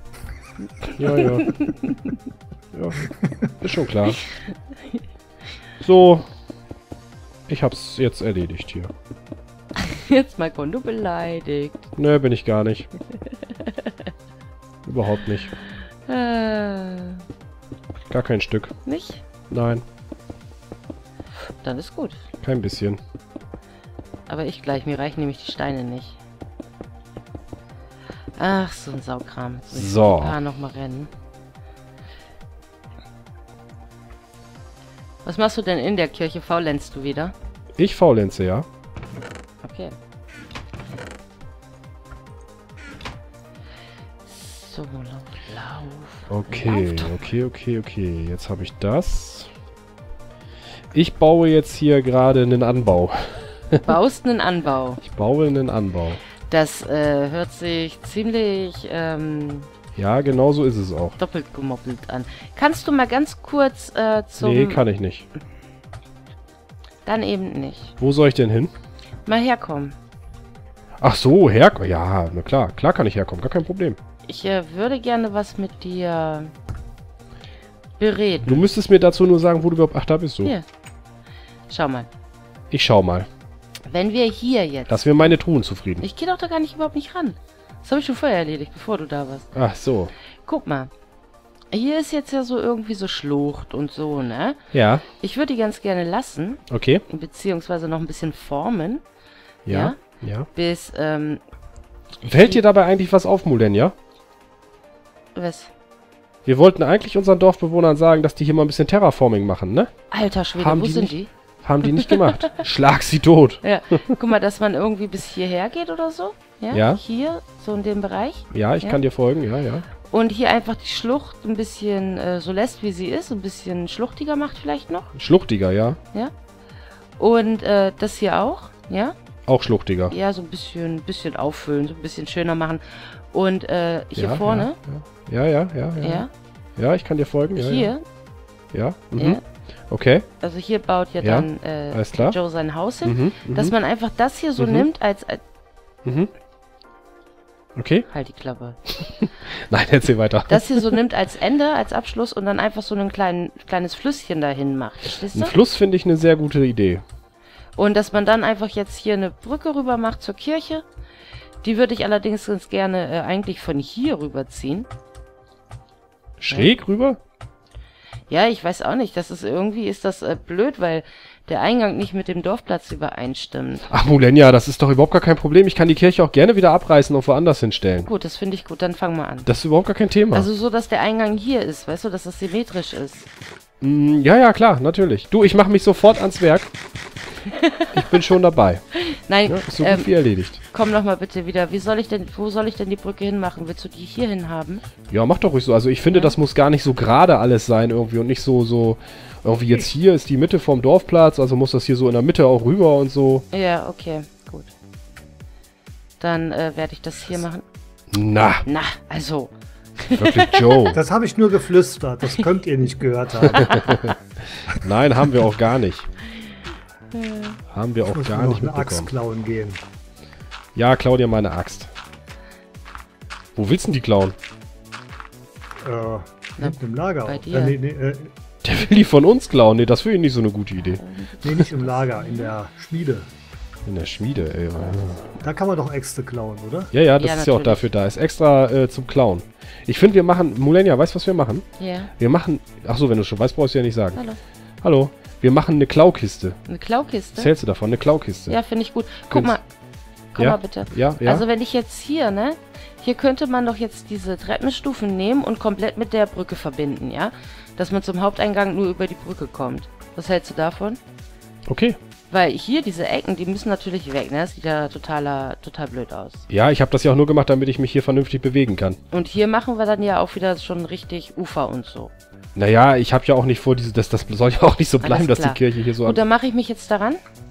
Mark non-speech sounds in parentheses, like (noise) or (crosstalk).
ja, ja. (laughs) ja, ist schon klar. So. Ich hab's jetzt erledigt hier. (laughs) Jetzt mal Kondo beleidigt. Ne, bin ich gar nicht. (laughs) Überhaupt nicht. Äh, Gar kein Stück. nicht? Nein, Dann ist gut. kein bisschen. Aber ich gleich, mir reichen nämlich die Steine nicht. Ach, so ein Saukram. Jetzt ich So. ein paar noch mal rennen. Was machst du denn in der Kirche? Faulenzst du wieder? Ich faulenze, ja. Okay. Okay, okay, okay, okay. Jetzt habe ich das. Ich baue jetzt hier gerade einen Anbau. Baust einen Anbau. (laughs) Ich baue einen Anbau. Das äh, hört sich ziemlich ähm, Ja, genau so ist es auch. doppelt gemoppelt an. Kannst du mal ganz kurz äh, zum... nee, kann ich nicht. Dann eben nicht. Wo soll ich denn hin? Mal herkommen. Ach so, herkommen. Ja, na klar. Klar kann ich herkommen. Gar kein Problem. Ich äh, würde gerne was mit dir bereden. Du müsstest mir dazu nur sagen, wo du überhaupt... Ach, da bist du. Hier. Schau mal. Ich schau mal. Wenn wir hier jetzt... Lass mir meine Truhen zufrieden. ich gehe doch da gar nicht überhaupt nicht ran. Das habe ich schon vorher erledigt, bevor du da warst. Ach so. Guck mal. Hier ist jetzt ja so irgendwie so Schlucht und so, ne? Ja, Ich würde die ganz gerne lassen, okay. beziehungsweise noch ein bisschen formen, Ja, ja. bis, ähm, Fällt dir dabei eigentlich was auf, Mulenja? Was? Wir wollten eigentlich unseren Dorfbewohnern sagen, dass die hier mal ein bisschen Terraforming machen, ne? Alter Schwede, Haben wo die sind nicht? die? Haben die nicht (laughs) gemacht. Schlag sie tot. Ja, guck mal, dass man irgendwie bis hierher geht oder so. Ja. Ja. Hier, so in dem Bereich. Ja, ich Ja? kann dir folgen, ja, ja. Und hier einfach die Schlucht ein bisschen äh, so lässt, wie sie ist. Ein bisschen schluchtiger macht vielleicht noch. Schluchtiger, ja. Und äh, das hier auch. Ja. Auch schluchtiger. Ja, so ein bisschen, bisschen auffüllen, so ein bisschen schöner machen. Und äh, hier ja, vorne. Ja, ja, ja, ja. Ja. Ja, ja ich kann dir folgen, hier. Ja. Mhm. Okay, Also hier baut ja, dann äh. Joe sein Haus hin. Mhm, mhm, Dass man einfach das hier so Mhm. nimmt als, als. mhm. Okay. Halt die Klappe. (laughs) Nein, erzähl weiter. Das hier so nimmt als Ende, als Abschluss und dann einfach so ein klein, kleines Flüsschen dahin macht. Ein? Fluss finde ich eine sehr gute Idee. Und dass man dann einfach jetzt hier eine Brücke rüber macht zur Kirche. Die würde ich allerdings ganz gerne äh, eigentlich von hier rüberziehen. Schräg rüber? Ja, ich weiß auch nicht. Das ist irgendwie ist das äh, blöd, weil der Eingang nicht mit dem Dorfplatz übereinstimmt. Ach, Mulenja, das ist doch überhaupt gar kein Problem. Ich kann die Kirche auch gerne wieder abreißen und woanders hinstellen. Gut, das finde ich gut. Dann fangen wir an. Das ist überhaupt gar kein Thema. Also so, dass der Eingang hier ist, weißt du, dass das symmetrisch ist. Mm, ja, ja, klar, natürlich. Du, ich mache mich sofort ans Werk. Ich bin schon dabei. Nein, Ja, ist so ähm, gut wie erledigt. komm noch mal bitte wieder. Wie soll ich denn, wo soll ich denn die Brücke hinmachen? Willst du die hier hin haben? Ja, mach doch ruhig so. Also ich finde, Ja. das muss gar nicht so gerade alles sein irgendwie und nicht so, so, irgendwie jetzt hier ist die Mitte vom Dorfplatz, also muss das hier so in der Mitte auch rüber und so. Ja, okay, gut. dann äh, werde ich das hier machen. Na, Na, also. wirklich (laughs) Joe. Das habe ich nur geflüstert. Das könnt ihr nicht gehört haben. (laughs) Nein, haben wir auch gar nicht. Haben wir Ich auch muss gar noch nicht eine Axt klauen gehen. Ja, klau dir meine Axt. Wo willst du denn die klauen? Äh, hinten im Lager. bei Äh, dir. nee, nee, äh, Der will die von uns klauen. Nee, das finde ich nicht so eine gute Idee. nee, nicht im Lager, in der Schmiede. In der Schmiede, ey. Da kann man doch Äxte klauen, oder? Ja, ja, das Ja, ist ja auch natürlich. dafür da. Ist extra äh, zum Klauen. Ich finde, wir machen... Mulenia, weißt du, was wir machen? Ja, Wir machen... Ach so, wenn du schon weißt, brauchst du ja nicht sagen. hallo. Hallo. Wir machen eine Klaukiste. Eine Klaukiste? Was hältst du davon? Eine Klaukiste. Ja, finde ich gut. Guck Könnt's- mal. Komm Ja? mal bitte. Ja, ja. Also wenn ich jetzt hier, ne? Hier könnte man doch jetzt diese Treppenstufen nehmen und komplett mit der Brücke verbinden, ja? Dass man zum Haupteingang nur über die Brücke kommt. Was hältst du davon? okay. Weil hier diese Ecken, die müssen natürlich weg, ne? Das sieht ja totaler, total blöd aus. Ja, ich habe das ja auch nur gemacht, damit ich mich hier vernünftig bewegen kann. Und hier machen wir dann ja auch wieder schon richtig Ufer und so. Naja, ich habe ja auch nicht vor, diese, das, das soll ja auch nicht so bleiben, dass die. Kirche hier so... Gut, An dann mache ich mich jetzt daran.